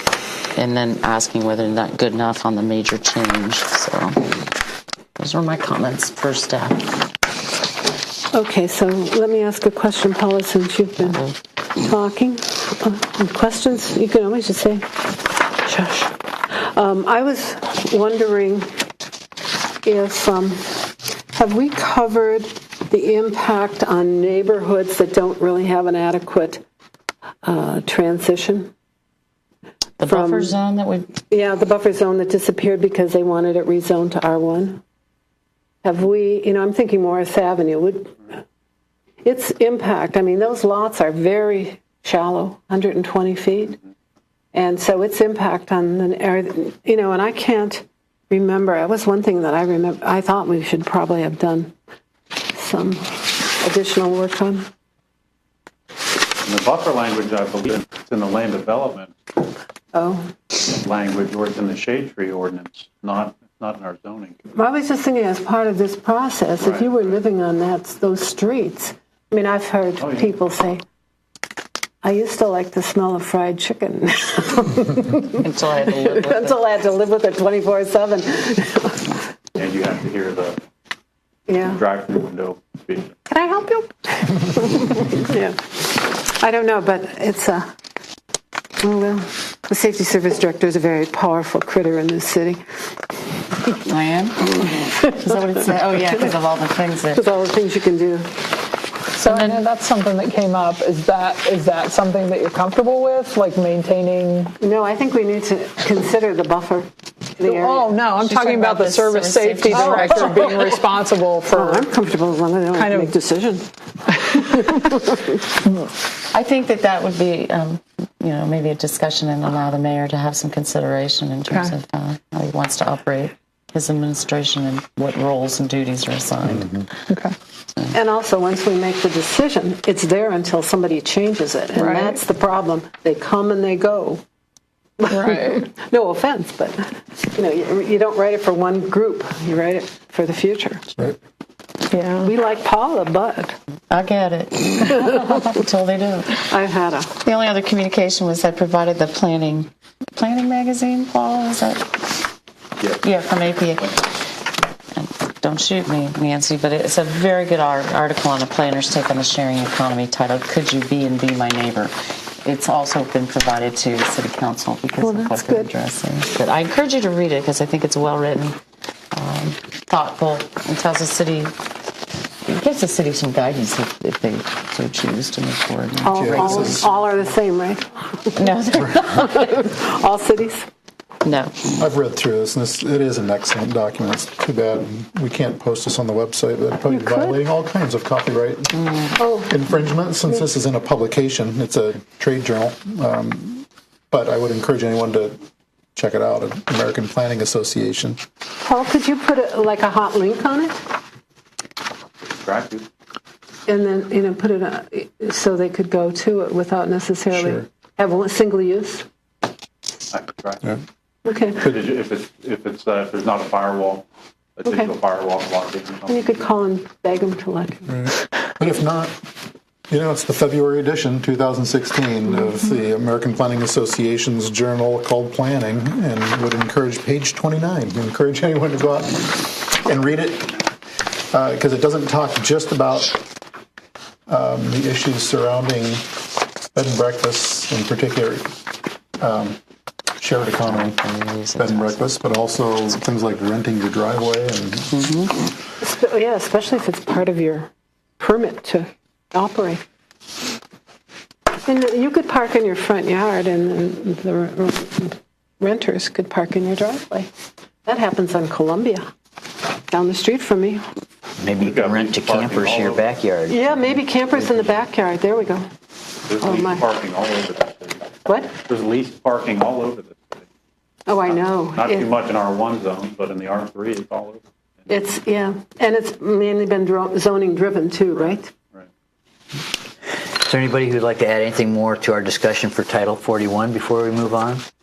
And then asking whether or not good enough on the major change. So those were my comments for staff. Okay, so let me ask a question, Paula, since you've been talking. Uh, Questions? You can always just say, shush. Um, I was wondering if, um, have we covered the impact on neighborhoods that don't really have an adequate uh, transition? The From- buffer zone that we Yeah, the buffer zone that disappeared because they wanted it rezoned to R1. Have we, you know, I'm thinking Morris Avenue, would, its impact, I mean, those lots are very shallow, 120 feet. And so its impact on the, area- you know, and I can't remember, that was one thing that I remember, I thought we should probably have done some additional work on. In the buffer language, I believe it's in the land development Oh, language or it's in the shade tree ordinance, not, not in our zoning. Well, I was just thinking, as part of this process, if you were Right. living on that those streets, I mean, I've heard Oh, yeah. people say, "I used to like the smell of fried chicken until I had to live with it. until I had to live with it twenty four 7 And you have to hear the Yeah, drive-through window speak. can I help you? yeah, I don't know, but it's a. Oh, well, the safety service director is a very powerful critter in this city. I am. Is that what it said? Oh yeah, because of all the things that. With all the things you can do. So I know that's something that came up. Is that is that something that you're comfortable with, like maintaining? No, I think we need to consider the buffer. The area. Oh no, I'm She's talking talking about, about the the service service safety safety director being responsible Well, for. I'm comfortable as long as I don't have Kind of- to make decisions. I think that that would be, um, you know, maybe a discussion and allow the mayor to have some consideration in terms Okay. of uh, how he wants to operate his administration and what roles and duties are assigned. Okay. And also, once we make the decision, it's there until somebody changes it. And Right. that's the problem. They come and they go. Right. No offense, but you know, you, you don't write it for one group. You write it for the future. Right. yeah. We like Paula, but I get it until they do. I've had a The only other communication was I provided the planning, planning magazine. Paul, is that? Yes. Yeah, from APA. And Don't shoot me, Nancy, but it's a very good ar- article on a planner's take on the sharing economy titled "Could You Be and Be My Neighbor." It's also been provided to City Council because of what that's they're good. addressing. But I encourage you to read it because I think it's well written, um, thoughtful, and tells the city. It gives the city some guidance if, if they so choose to move forward. all, Yeah, all, it's- all are the same, right? oh. No, they're not. All cities. no. I've read through this, and this, it is an excellent document. It's too bad we can't post this on the website. That'd probably be could. Mm. violating all kinds of copyright Oh. infringement since this is in a publication. It's a trade journal. Um, but I would encourage anyone to check it out. American Planning Association. Paul, could you put a, like a hot link on it, Drive-through. and then you know, put it uh, so they could go to it without necessarily Sure. have one single use. I could try. Yeah. Okay. Did you- If it's, if it's, uh, if there's not a firewall, a Okay. digital firewall blocking. or something. You could call and beg them to let you. But if not, you know, it's the February edition, 2016, of the American Planning Association's journal called Planning, and would encourage page 29. Encourage anyone to go out and read it because it doesn't talk just about um, the issues surrounding bed and breakfasts, in particular um, shared economy bed and breakfast, but also things like renting your driveway and Sp- Yeah, especially if it's part of your permit to operate. And you could park in your front yard, and the r- renters could park in your driveway. That happens on Columbia, down the street from me. Maybe you can got rent to people parking campers in all your over. backyard. Yeah, maybe campers in the backyard, there we go. There's Oh, my. leased parking all over the city. What? There's leased parking all over the city. Oh, I know. Not It- too much in R1 zone, but in the R3, it's all over. It's, yeah, and it's mainly been dro- zoning driven too, right? Right. Is there anybody who'd like to add anything more to our discussion for Title 41 before we move on?